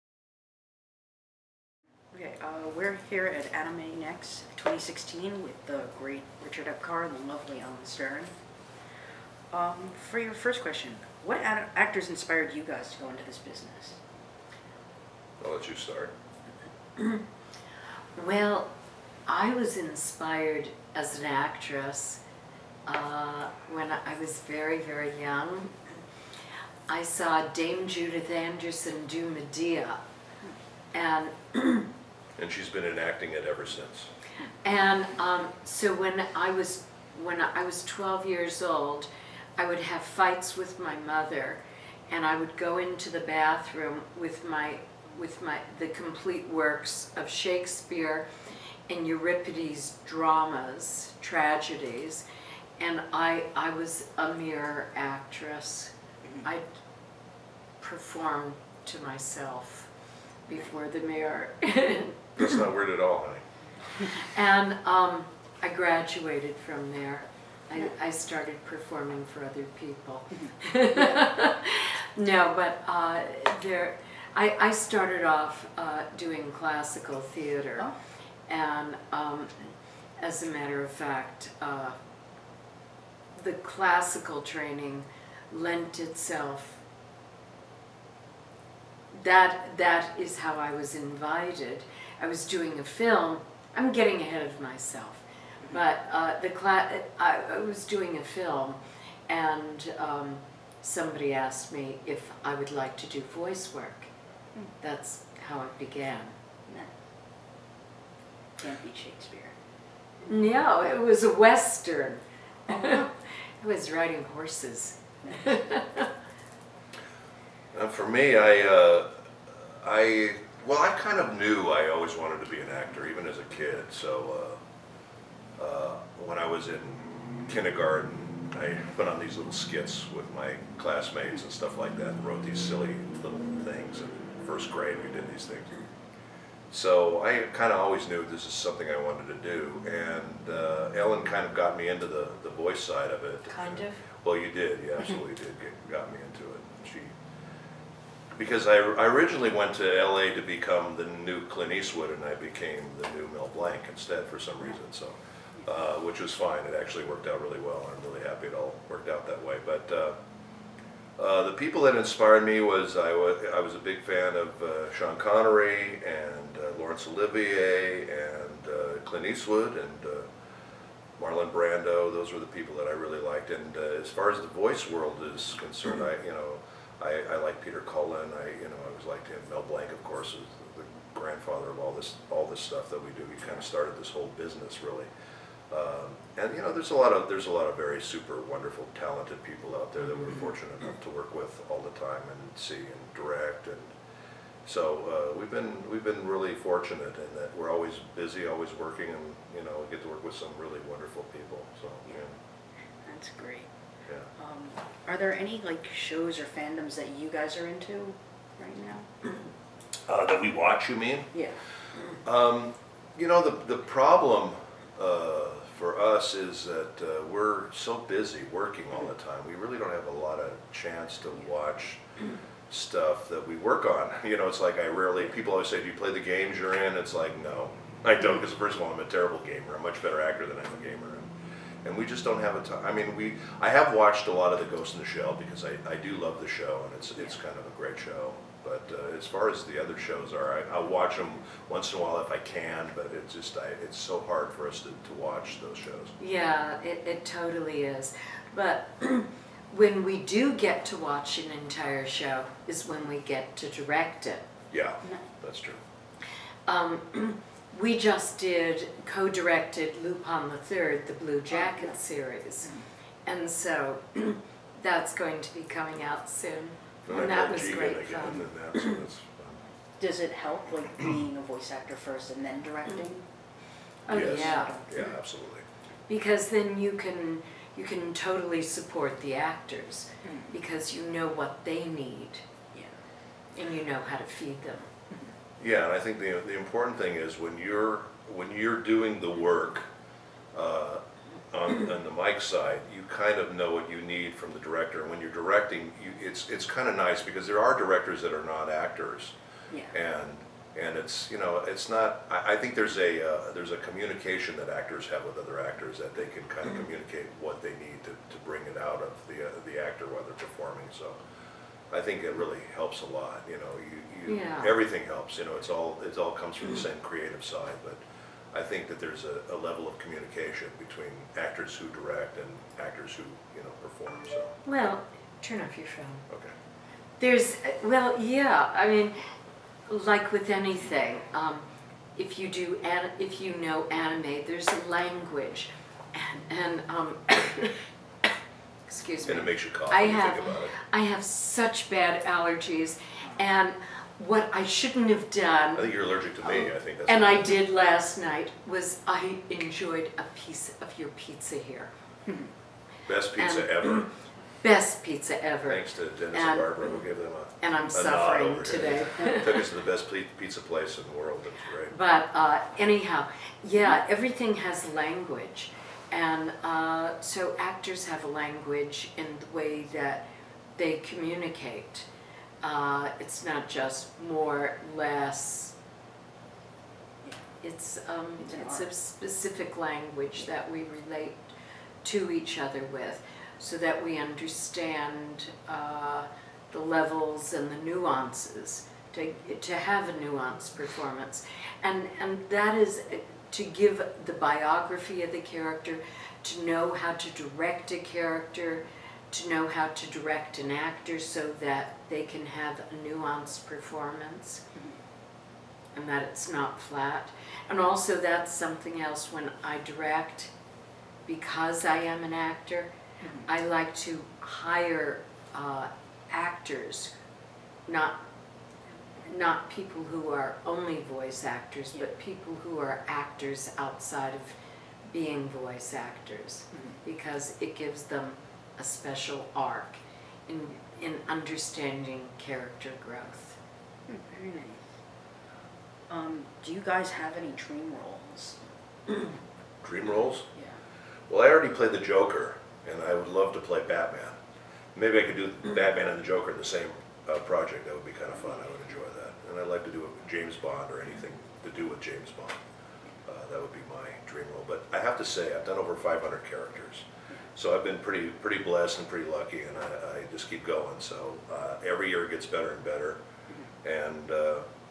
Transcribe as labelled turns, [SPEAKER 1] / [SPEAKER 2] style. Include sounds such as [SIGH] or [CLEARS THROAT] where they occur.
[SPEAKER 1] Okay, uh, we're here at Anime Next 2016 with the great Richard Epcar and the lovely Ellyn Stern. Um, for your first question, what ad- actors inspired you guys to go into this business?
[SPEAKER 2] I'll let you start. [CLEARS THROAT]
[SPEAKER 3] Well, I was inspired as an actress uh, when I was very, very young. I saw Dame Judith Anderson do Medea, and [CLEARS THROAT]
[SPEAKER 2] And she's been enacting it ever since.
[SPEAKER 3] and um, so when I was when I was 12 years old, I would have fights with my mother, and I would go into the bathroom with my with my the complete works of Shakespeare and Euripides dramas, tragedies, and I I was a mere actress. I performed to myself before the mirror.
[SPEAKER 2] That's [LAUGHS] not weird at all, honey.
[SPEAKER 3] And um, I graduated from there. I, I started performing for other people. [LAUGHS] no, but uh, there, I, I started off uh, doing classical theater.
[SPEAKER 1] Oh.
[SPEAKER 3] And um, as a matter of fact, uh, the classical training lent itself that that is how I was invited. I was doing a film. I'm getting ahead of myself, but uh, the cla- I, I was doing a film, and um, somebody asked me if I would like to do voice work. That's how it began.
[SPEAKER 1] No. Can't beat Shakespeare.
[SPEAKER 3] No, it was a western. [LAUGHS] I was riding horses. [LAUGHS]
[SPEAKER 2] Uh, for me, I, uh, I, well, I kind of knew I always wanted to be an actor, even as a kid. So uh, uh, when I was in kindergarten, I went on these little skits with my classmates and stuff like that, and wrote these silly little things. In first grade, we did these things. So I kind of always knew this is something I wanted to do, and uh, Ellyn kind of got me into the, the voice side of it.
[SPEAKER 1] Kind of.
[SPEAKER 2] Well, you did, you absolutely did, get, got me into it. She, because I, I originally went to LA to become the new Clint Eastwood, and I became the new Mel Blanc instead for some reason, so, uh, which was fine, it actually worked out really well, I'm really happy it all worked out that way, but, uh, uh, the people that inspired me was, I was, I was a big fan of uh, Sean Connery and Laurence Olivier and uh, Clint Eastwood and uh, Marlon Brando, those were the people that I really liked. And uh, as far as the voice world is concerned, I, you know, I, I like Peter Cullen. I, you know, I always liked him. Mel Blanc, of course, is the grandfather of all this, all this stuff that we do. He kind of started this whole business, really. Um, and you know, there's a lot of there's a lot of very super wonderful, talented people out there that we're fortunate enough to work with all the time and see and direct and so uh, we've been we've been really fortunate in that we're always busy, always working, and you know get to work with some really wonderful people. So yeah,
[SPEAKER 1] That's great.
[SPEAKER 2] yeah.
[SPEAKER 1] Um, are there any like shows or fandoms that you guys are into right now? [CLEARS THROAT]
[SPEAKER 2] Uh, that we watch, you mean?
[SPEAKER 1] Yeah.
[SPEAKER 2] Um, you know the the problem uh, for us is that uh, we're so busy working all the time. We really don't have a lot of chance to watch [CLEARS THROAT] stuff that we work on. [LAUGHS] You know, it's like I rarely. People always say, "Do you play the games you're in?" It's like, no, I don't. Because first of all, I'm a terrible gamer. I'm a much better actor than I'm a gamer. And, we just don't have a time. I mean, we. I have watched a lot of the Ghost in the Shell because I, I do love the show and it's it's kind of a great show. But uh, as far as the other shows are, I, I'll watch them once in a while if I can. But it's just I, it's so hard for us to, to watch those shows.
[SPEAKER 3] Yeah, it, it totally is. But [CLEARS THROAT] when we do get to watch an entire show is when we get to direct it.
[SPEAKER 2] Yeah, that's true.
[SPEAKER 3] Um, [CLEARS THROAT] we just did co-directed Lupin the Third, the Blue Jacket series, and so [CLEARS THROAT] that's going to be coming out soon.
[SPEAKER 2] And
[SPEAKER 3] And that was
[SPEAKER 2] Jigen
[SPEAKER 3] great
[SPEAKER 2] again
[SPEAKER 3] fun.
[SPEAKER 2] that, so that's [CLEARS THROAT] fun.
[SPEAKER 1] Does it help like being a voice actor first and then directing?
[SPEAKER 3] Oh
[SPEAKER 2] Yes.
[SPEAKER 3] yeah,
[SPEAKER 2] Yeah, absolutely.
[SPEAKER 3] because then you can you can totally support the actors
[SPEAKER 1] Mm.
[SPEAKER 3] because you know what they need
[SPEAKER 1] Yeah.
[SPEAKER 3] and you know how to feed them.
[SPEAKER 2] Yeah, and I think the, the important thing is when you're, when you're doing the work, uh, on, on the mic side, you kind of know what you need from the director. And when you're directing, you, it's, it's kind of nice because there are directors that are not actors.
[SPEAKER 1] Yeah.
[SPEAKER 2] And, and it's, you know, it's not, I, I think there's a, uh, there's a communication that actors have with other actors that they can kind of communicate what they need to, to bring it out of the, uh, the actor while they're performing, so. I think it really helps a lot, you know, you, you,
[SPEAKER 3] Yeah.
[SPEAKER 2] everything helps, you know, it's all, it all comes from the same creative side, but I think that there's a, a level of communication between actors who direct and actors who, you know, perform, so,
[SPEAKER 3] Well, turn off your phone.
[SPEAKER 2] okay.
[SPEAKER 3] There's, well, yeah, I mean, like with anything, um, if you do, an- if you know anime, there's a language. And, and um, [COUGHS] excuse me.
[SPEAKER 2] And it makes you cough
[SPEAKER 3] I
[SPEAKER 2] when you
[SPEAKER 3] have,
[SPEAKER 2] think about it.
[SPEAKER 3] I have such bad allergies, and what I shouldn't have
[SPEAKER 2] I
[SPEAKER 3] done,
[SPEAKER 2] think you're allergic to me, I think that's.
[SPEAKER 3] and I did last night, was I enjoyed a piece of your pizza here.
[SPEAKER 2] Best pizza
[SPEAKER 3] and-
[SPEAKER 2] ever,
[SPEAKER 3] Best pizza ever.
[SPEAKER 2] thanks to Dennis and
[SPEAKER 3] And-
[SPEAKER 2] Barbara who gave them a.
[SPEAKER 3] And I'm
[SPEAKER 2] a nod
[SPEAKER 3] suffering
[SPEAKER 2] over
[SPEAKER 3] today.
[SPEAKER 2] here. [LAUGHS] Took us to the best pizza place in the world, it was great.
[SPEAKER 3] But uh, anyhow, yeah, everything has language. And uh, so actors have a language in the way that they communicate. Uh, it's not just more, less. It's, um,
[SPEAKER 1] It's
[SPEAKER 3] it's a specific language that we relate to each other with so that we understand uh, the levels and the nuances to, to have a nuanced performance. And, and that is uh, to give the biography of the character, to know how to direct a character, to know how to direct an actor so that they can have a nuanced performance and that it's not flat. And also that's something else when I direct, because I am an actor, I like to hire uh, actors, not not people who are only voice actors, but people who are actors outside of being voice actors, because it gives them a special arc in in understanding character growth.
[SPEAKER 1] Hmm, Very nice. Um, do you guys have any dream roles? [CLEARS THROAT]
[SPEAKER 2] Dream roles?
[SPEAKER 1] Yeah.
[SPEAKER 2] Well, I already played the Joker, and I would love to play Batman. Maybe I could do Batman and the Joker in the same uh, project. That would be kind of fun. I would enjoy that. And I'd like to do it with James Bond or anything to do with James Bond. Uh, that would be my dream role. But I have to say, I've done over 500 characters. So I've been pretty, pretty blessed and pretty lucky, and I, I just keep going. So uh, every year it gets better and better. And, uh,